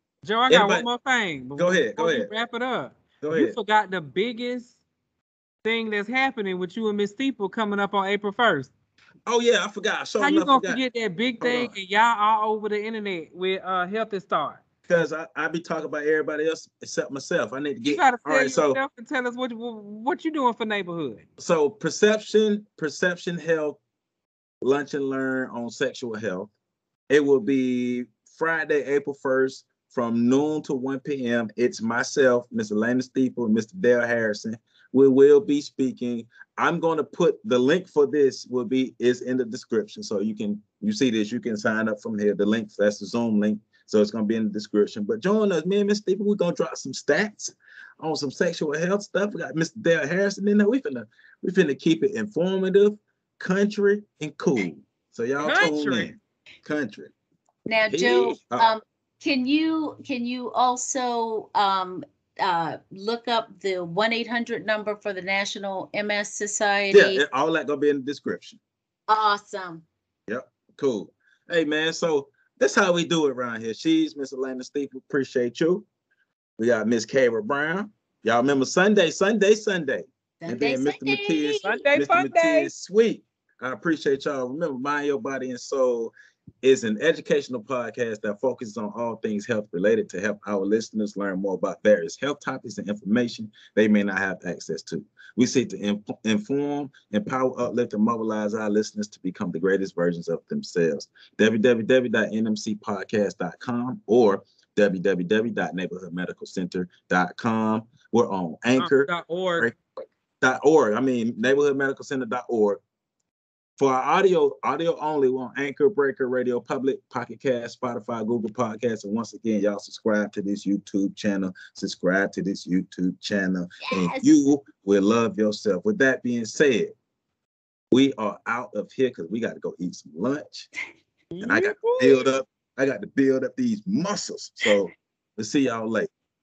Joe, I got Everybody- one more thing. Go ahead, go ahead. Wrap it up. Go ahead. You forgot the biggest thing that's happening with you and Miss Steeple coming up on April 1st. Oh yeah, I forgot. So How you gonna forget that big thing and y'all all over the internet with uh Healthy Star? Because I, I be talking about everybody else except myself. I need to get You gotta all right. So and tell us what you- what you doing for neighborhood. so perception, perception health, lunch and learn on sexual health. It will be Friday, April 1st from noon to 1 p.m. It's myself, Mr. Landon Steeple, and Mr. Dale Harrison. We will be speaking. I'm going to put the link for this will be is in the description. So you can you see this, you can sign up from here. The link, that's the Zoom link. So it's gonna be in the description. But join us, me and Mr. Steeple, we're gonna drop some stats on some sexual health stuff. We got Mr. Dale Harrison in there. We finna we finna keep it informative, country, and cool. So y'all tune Country. in. Country. Now, Hey, Joe, uh, um, can you can you also um uh look up the one eight hundred number for the National MS Society? Yeah, all that gonna be in the description. Awesome. Yep. Cool. Hey man, so that's how we do it around here. She's Miss Elena Steeple. Appreciate you. We got Miss Kara Brown. Y'all remember Sunday, Sunday, Sunday. And Sunday, then Mr. Sunday. Matias, Sunday Mr. fun day. Matias Sweet. I appreciate y'all. Remember, Mind Your Body and Soul is an educational podcast that focuses on all things health related to help our listeners learn more about various health topics and information they may not have access to. We seek to inf- inform, empower, uplift, and mobilize our listeners to become the greatest versions of themselves. www.nmcpodcast.com or www.neighborhoodmedicalcenter.com. We're on Anchor Dot org. dot org. I mean neighborhoodmedicalcenter.org. For our audio, audio only, we're on Anchor, Breaker, Radio Public, Pocket Cast, Spotify, Google Podcasts. And once again, y'all subscribe to this YouTube channel. Subscribe to this YouTube channel, Yes. and you will love yourself. With that being said, we are out of here because we got to go eat some lunch. And I got to build up. I got to build up these muscles. So we'll see y'all later.